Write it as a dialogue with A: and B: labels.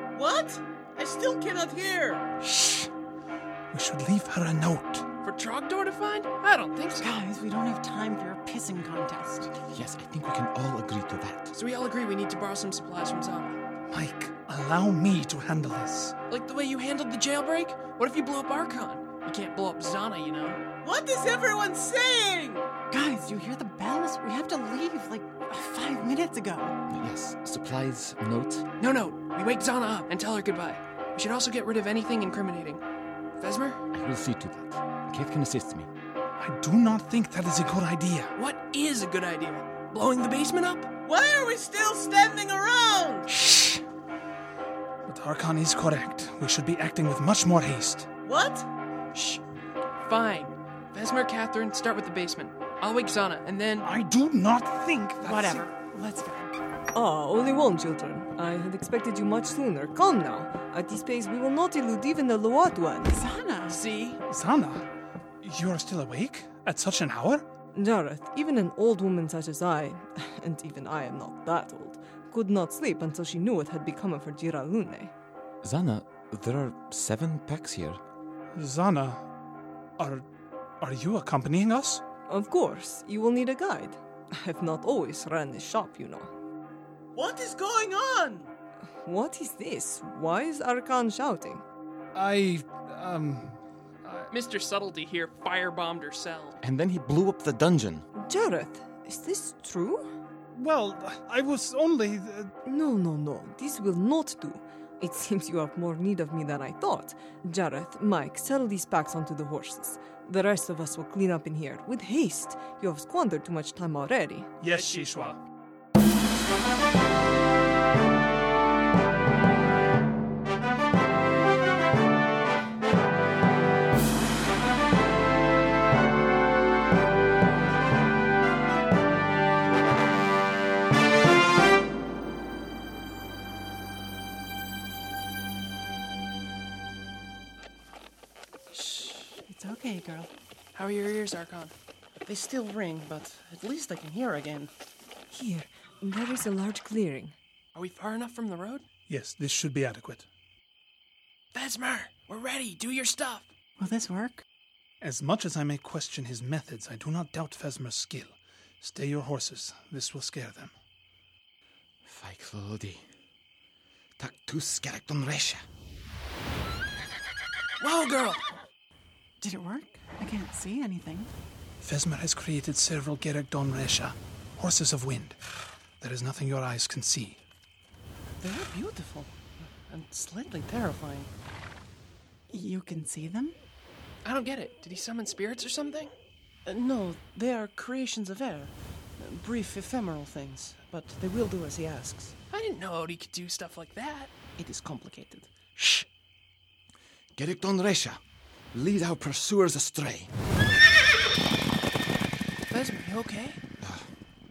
A: What? I still cannot hear.
B: Shh! We should leave her a note.
C: For Trogdor to find? I don't think so.
D: Guys, we don't have time for your pissing contest.
E: Yes, I think we can all agree to that.
C: So we all agree we need to borrow some supplies from Zama.
B: Mike, allow me to handle this.
C: Like the way you handled the jailbreak? What if you blow up Archon? You can't blow up Zana, you know.
A: What is everyone saying?
D: Guys, you hear the bells? We have to leave like five minutes ago.
E: Yes, supplies, note.
C: No, no. We wake Zana up and tell her goodbye. We should also get rid of anything incriminating. Vesmer?
E: I will see to that. Kev can assist me.
B: I do not think that is a good idea.
C: What is a good idea? Blowing the basement up?
A: Why are we still standing around?
B: Shh! But Archon is correct. We should be acting with much more haste.
A: What?
C: Shh. Fine. Vesmer, Catherine, start with the basement. I'll wake Zana, and then.
B: I do not think that's.
D: Whatever. Let's go.
F: Ah, only one, children. I had expected you much sooner. Come now. At this pace, we will not elude even the Luat ones.
D: Sana.
C: See?
B: Zana, you are still awake? At such an hour?
F: Jareth, even an old woman such as I, and even I am not that old, could not sleep until she knew what had become of her Giralune.
E: Zana, there are seven packs here.
B: Zana, are. are you accompanying us?
F: Of course, you will need a guide. I have not always run this shop, you know.
A: What is going on?
F: What is this? Why is Arkan shouting?
B: I. um.
C: Mr. Subtlety here firebombed her cell.
E: And then he blew up the dungeon.
F: Jareth, is this true?
B: Well, I was only. uh,
F: No, no, no. This will not do. It seems you have more need of me than I thought. Jareth, Mike, sell these packs onto the horses. The rest of us will clean up in here with haste. You have squandered too much time already.
B: yes, Shishwa.
D: It's okay, girl.
C: How are your ears, Archon?
A: They still ring, but at least I can hear again.
F: Here, there is a large clearing.
C: Are we far enough from the road?
B: Yes, this should be adequate.
C: Vesmer, we're ready. Do your stuff.
D: Will this work?
B: As much as I may question his methods, I do not doubt Fesmer's skill. Stay your horses. This will scare them.
E: Fyclodi. Tak tu skeleton resha.
C: Whoa, girl!
D: Did it work? I can't see anything.
B: Fesmer has created several Gerakdon Resha, horses of wind. There is nothing your eyes can see.
A: They are beautiful and slightly terrifying.
D: You can see them?
C: I don't get it. Did he summon spirits or something?
A: Uh, no, they are creations of air. Uh, brief, ephemeral things, but they will do as he asks.
C: I didn't know Odie could do stuff like that.
A: It is complicated.
E: Shh! Gerekton resha. Lead our pursuers astray.
C: Vesmer, you okay?
E: Ah,